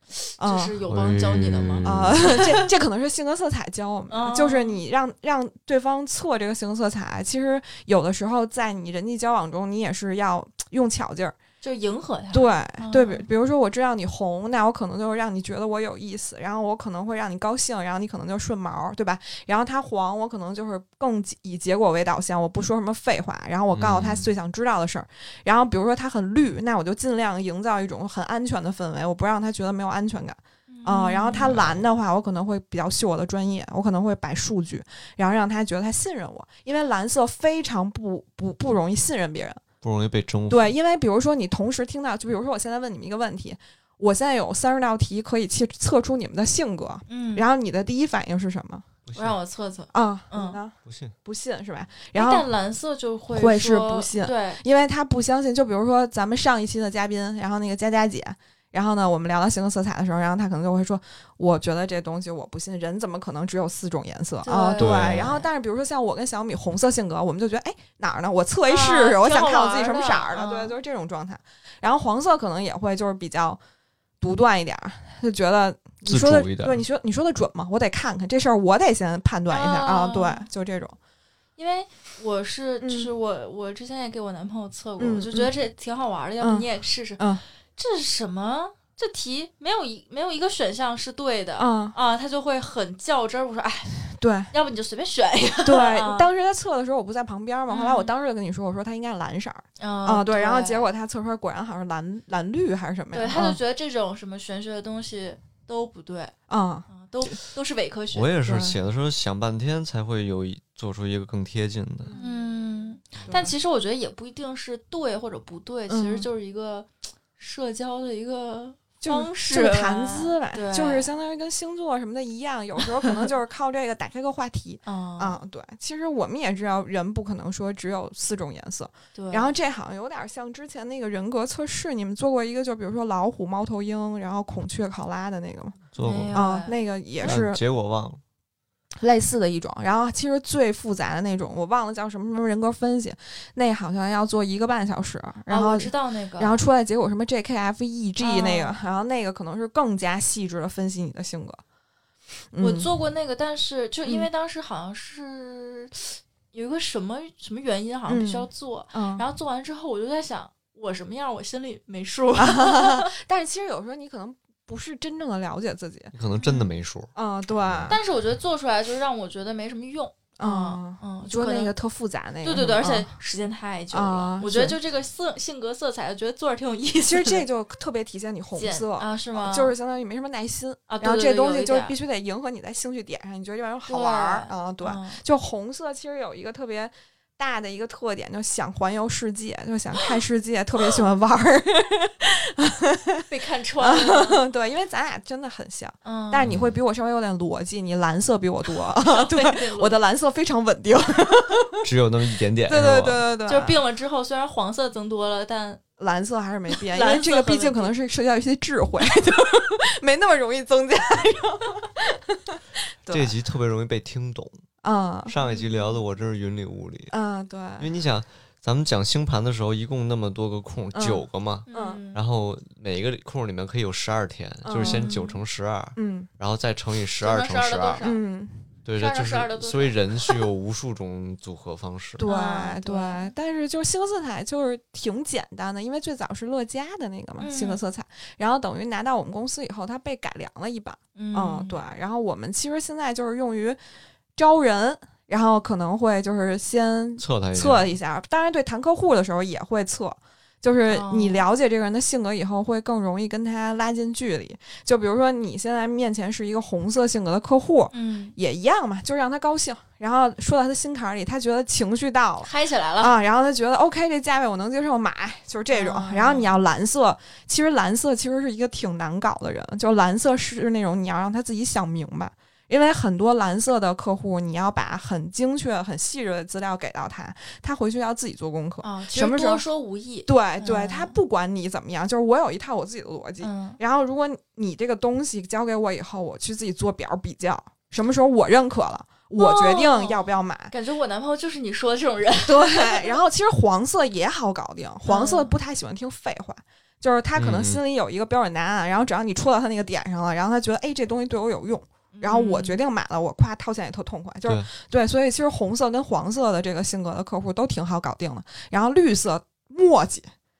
这啊是友邦教你的哎吗？啊、这这可能是性格色彩教我们的，就是哦你让让对方测这个性格色彩，其实有的时候在你人际交往中，你也是要用巧劲儿。就迎合他，对对，比嗯比如说我知道你红，那我可能就是让你觉得我有意思，然后我可能会让你高兴，然后你可能就顺毛，对吧？然后他黄，我可能就是更以结果为导向，我不说什么废话，然后我告诉他嗯最想知道的事儿。然后比如说他很绿，那我就尽量营造一种很安全的氛围，我不让他觉得没有安全感嗯啊、然后他蓝的话，我可能会比较秀我的专业，我可能会摆数据，然后让他觉得他信任我，因为蓝色非常不不不容易信任别人。 不容易被征服。对，因为比如说你同时听到，就比如说我现在问你们一个问题，我现在有三十道题可以去测出你们的性格，嗯，然后你的第一反应是什么不信，让我测测，啊？嗯你呢？不信，不信是吧？哎然后但蓝色就会会是说不信对，因为他不相信，就比如说咱们上一期的嘉宾，然后那个佳佳姐。然后呢，我们聊到形格色彩的时候，然后她可能就会说：“我觉得这东西我不信，人怎么可能只有四种颜色啊？”对然后，但是比如说像我跟小米红色性格，我们就觉得哎哪儿呢？我测一啊试试，我挺想好看我自己玩什么的色儿的。嗯对，就是这种状态。然后黄色可能也会就是比较独断一点儿，就觉得你自说的主一点对，你说你说的准吗？我得看看这事儿，我得先判断一下啊啊对，就这种。因为我是嗯就是我我之前也给我男朋友测过，嗯我就觉得这挺好玩的，要嗯不你也试试，嗯这是什么？这题没有一没有一个选项是对的。嗯，啊，他就会很较真儿。我说，哎，对要不你就随便选 一个 对啊。当时他测的时候我不在旁边嘛，后来我嗯当时就跟你说，我说他应该是蓝色儿啊啊，对。然后结果他测出来果然好像是蓝蓝绿还是什么呀？对，他就嗯觉得这种什么玄学的东西都不对，嗯啊， 都都是伪科学。嗯我也对是写的时候想半天才会有一做出一个更贴近的。嗯，但其实我觉得也不一定是对或者不对，其实嗯就是一个社交的一个就方是式就是吧谈资吧，对就是相当于跟星座什么的一样，有时候可能就是靠这个打开个话题啊，啊、对，其实我们也知道，人不可能说只有四种颜色，对。然后这好像有点像之前那个人格测试，你们做过一个，就比如说老虎、猫头鹰，然后孔雀、考拉的那个吗？做过没有啊、哎那个也但是结果忘了，类似的一种，然后其实最复杂的那种，我忘了叫什么什么人格分析，那好像要做一个半小时，然啊后我知道那个，然后出来结果什么 JKFEG E 那个，啊然后那个可能是更加细致的分析你的性格。嗯我做过那个，但是就因为嗯当时好像是有一个什么什么原因，好像必须要做。嗯，然后做完之后，我就在想，我什么样，我心里没数。啊但是其实有时候你可能不是真正的了解自己。你可能真的没数。嗯，对， 但是我觉得做出来就让我觉得没什么用。嗯嗯嗯，就说可那能个特复杂那对个是吗，对对，而且嗯时间太久了啊，我觉得是就这个色性格色彩，觉得做着挺有意思的。其实 这就特别体现你红见色。哦啊，是吗？就是相当于没什么耐心，啊对然后对这对东有西一就是点必须得迎合你在兴趣点上，你觉得这玩意儿好玩儿对啊、对， 嗯就红色其实有一个特别大的一个特点，就想环游世界，就想看世界，特别喜欢玩儿。被看穿了。 对，因为咱俩真的很像，嗯，啊但是你会比我稍微有点逻辑，你蓝色比我多，对，对我的蓝色非常稳定。只有那么一点 点，对是吧，对对对对，就是病了之后，虽然黄色增多了，但蓝色还是没变，因蓝为这个色毕很竟稳可能是涉及到一些智慧，就没那么容易增加。 这集特别容易被听懂。嗯上一集聊的我真是云里雾里，嗯，对，因为你想，咱们讲星盘的时候，一共那么多个空，嗯九个嘛，嗯，然后每一个空里面可以有十二天，就是先嗯九乘十二，嗯然后再乘以十九二乘乘12十的多二少，嗯。12对，这就乘12的是多少所以人是有无数种组合方式。对、啊对对但是就是性格色彩就是挺简单的，因为最早是乐嘉的那个嘛、性格嗯色彩，然后等于拿到我们公司以后，它被改良了一版，嗯，哦对，然后我们其实现在就是用于招人，然后可能会就是先测它一下，测一下，当然对谈客户的时候也会测。就是你哦了解这个人的性格以后，会更容易跟他拉近距离。就比如说，你现在面前是一个红色性格的客户，嗯，也一样嘛，就让他高兴，然后说到他心坎儿里，他觉得情绪到了，嗨起来了，啊，然后他觉得 OK，这价位我能接受，买就是这种。啊然后你要蓝色，其实蓝色其实是一个挺难搞的人，就蓝色是那种你要让他自己想明白，因为很多蓝色的客户，你要把很精确、很细致的资料给到他，他回去要自己做功课。啊，其什实么时候多说无益。对对，他嗯不管你怎么样，就是我有一套我自己的逻辑。嗯，然后如果你这个东西交给我以后，我去自己做表比较，什么时候我认可了，我决哦定要不要买。 感觉我男朋友就是你说的这种人。对，然后其实黄色也好搞定，黄色嗯不太喜欢听废话，就是他可能心里有一个标准答案，然后只要你戳到他那个点上了，然后他觉得哎这东西对我有用，嗯然后我决定买了，我夸掏钱也特痛快，就是对所以其实红色跟黄色的这个性格的客户都挺好搞定的，然后绿色。墨迹，